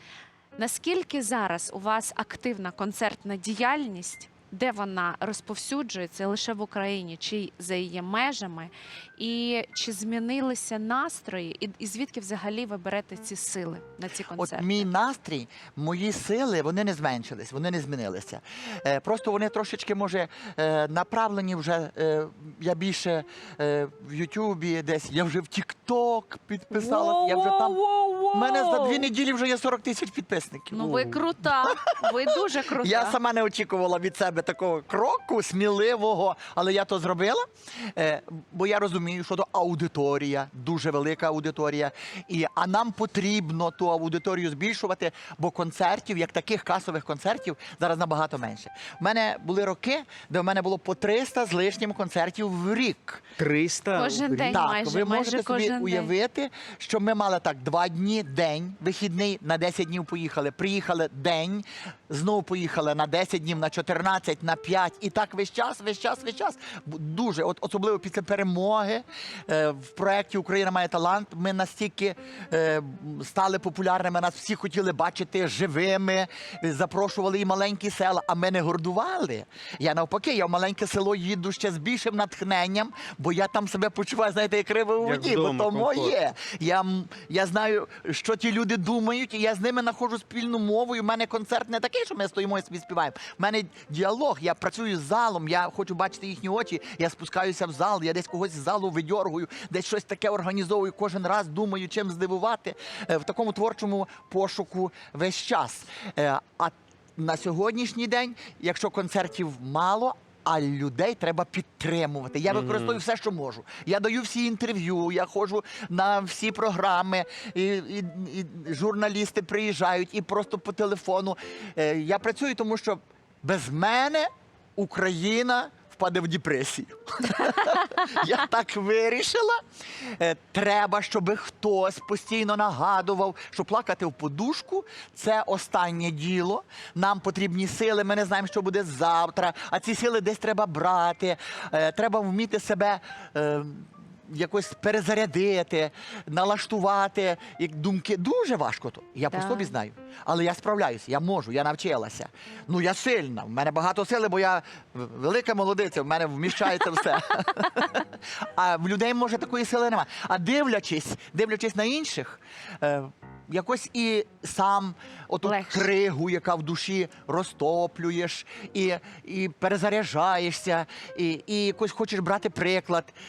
Наскільки зараз у вас активна концертна діяльність? Де вона розповсюджується лише в Україні, чи за її межами, і чи змінилися настрої, і, і звідки взагалі ви берете ці сили на ці От мій настрій, мої сили, вони не зменшились, вони не змінилися. Е, просто вони трошечки, може, е, направлені вже. Е, я більше е, в Ютубі десь, я вже в Тік-Ток підписалась, я вже там. У мене за дві неділі вже є 40 тисяч підписників. Ну ви крута, ви дуже крута. Я сама не очікувала від себе такого кроку, сміливого, але я то зробила. Е, бо я розумію, що то аудиторія, дуже велика аудиторія. І, а нам потрібно ту аудиторію збільшувати, бо концертів, як таких касових концертів, зараз набагато менше. У мене були роки, де в мене було по 300 з лишнім концертів в рік. 300. Кожен день. Так, майже, ви майже можете кожен собі день. уявити, що ми мали так два дні, день, вихідний на 10 днів поїхали. Приїхали день, знову поїхали на 10 днів, на 14, на 5. І так весь час, весь час, весь час. Дуже, от особливо після перемоги е, в проєкті Україна має талант. Ми настільки е, стали популярними, нас всі хотіли бачити живими, запрошували і маленькі села, а ми не гордували. Я навпаки, я в маленьке село їду ще з більшим натхненням, бо я там себе почуваю, знаєте, як риба у воді, бо то моє. Я, я знаю, що ті люди думають, і я з ними знаходжу спільну мову. І в мене концерт не такий, що ми стоїмо і співаємо. У мене діалог, я працюю з залом, я хочу бачити їхні очі, я спускаюся в зал, я десь когось з залу видьоргую, десь щось таке організовую. Кожен раз думаю, чим здивувати Е, в такому творчому пошуку весь час. Е, А на сьогоднішній день, якщо концертів мало. А людей треба підтримувати. Я використовую все, що можу. Я даю всі інтерв'ю, я ходжу на всі програми, і, і, і журналісти приїжджають, і просто по телефону. Е, я працюю, тому що без мене Україна впаде в депресію. Я так вирішила. Е, Треба, щоб хтось постійно нагадував, що плакати в подушку це останнє діло. Нам потрібні сили. Ми не знаємо, що буде завтра. А ці сили десь треба брати. Е, Треба вміти себе. Якось перезарядити, налаштувати як думки дуже важко то. Я по собі знаю. Але я справляюся, я можу, я навчилася. Ну я сильна. В мене багато сили, бо я велика молодиця, в мене вміщається все. А в людей може такої сили немає. А дивлячись, дивлячись на інших, е, якось і сам оту Легше. кригу, яка в душі розтоплюєш, і, і перезаряджаєшся, і, і якось хочеш брати приклад.